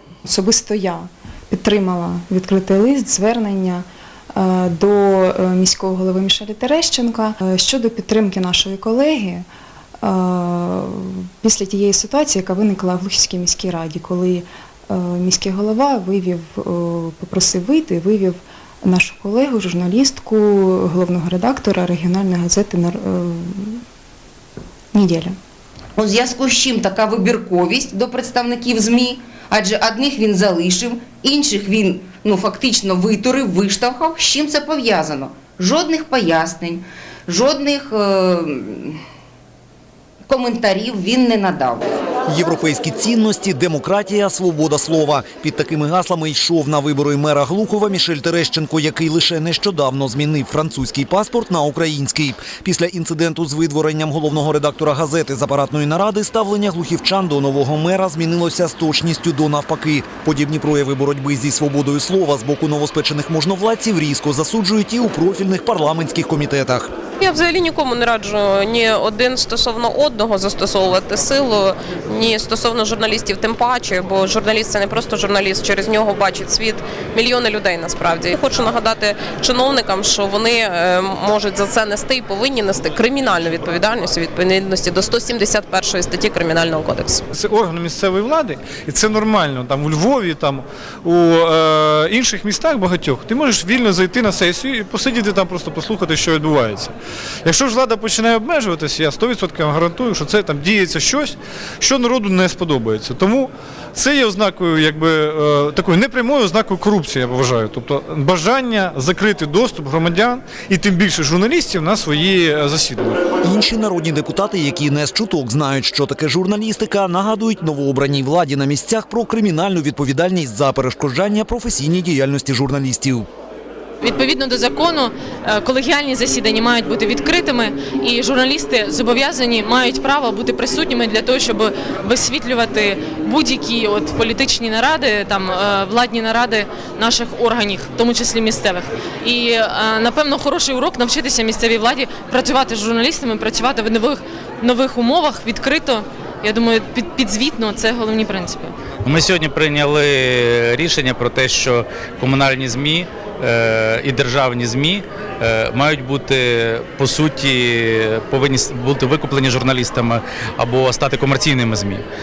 Особисто я підтримала відкритий лист, звернення е, до е, міського голови Мішеля Терещенка е, щодо підтримки нашої колеги після тієї ситуації, яка виникла в Глухівській міській раді, коли е, міський голова вивів, е, попросив вийти, вивів нашу колегу, журналістку, головного редактора регіональної газети «Нар- е, «Неділя». У зв'язку з чим така вибірковість до представників ЗМІ, адже одних він залишив, інших він ну, фактично витурив, виштовхав. З чим це пов'язано? Жодних пояснень, жодних е- коментарів він не надав. Європейські цінності, демократія, свобода слова. Під такими гаслами йшов на вибори мера Глухова Мішель Терещенко, який лише нещодавно змінив французький паспорт на український. Після інциденту з видворенням головного редактора газети з апаратної наради ставлення глухівчан до нового мера змінилося з точністю до навпаки. Подібні прояви боротьби зі свободою слова з боку новоспечених можновладців різко засуджують і у профільних парламентських комітетах. Я взагалі нікому не раджу ні один стосовно одного застосовувати силу, ні стосовно журналістів, тим паче, бо журналіст це не просто журналіст, через нього бачить світ мільйони людей насправді. Я хочу нагадати чиновникам, що вони е, можуть за це нести і повинні нести кримінальну відповідальність у відповідності до 171 статті кримінального кодексу. Це органи місцевої влади, і це нормально. Там у Львові, там у е, інших містах багатьох. Ти можеш вільно зайти на сесію і посидіти там, просто послухати, що відбувається. Якщо ж влада починає обмежуватися, я 100% гарантую, що це там діється щось, що народу не сподобається. Тому це є ознакою, якби е, такою непрямою ознакою корупції, я вважаю. Тобто бажання закрити доступ громадян і тим більше журналістів на свої е, засідання. Інші народні депутати, які не з чуток знають, що таке журналістика, нагадують новообраній владі на місцях про кримінальну відповідальність за перешкоджання професійній діяльності журналістів. Відповідно до закону, е, колегіальні засідання мають бути відкритими, і журналісти зобов'язані мають право бути присутніми для того, щоб висвітлювати будь-які от політичні наради, там е, владні наради наших органів, в тому числі місцевих. І е, напевно хороший урок навчитися місцевій владі працювати з журналістами, працювати в нових нових умовах відкрито. Я думаю, під, підзвітно це головні принципи. Ми сьогодні прийняли рішення про те, що комунальні ЗМІ е, і державні ЗМІ е, мають бути по суті повинні бути викуплені журналістами або стати комерційними ЗМІ.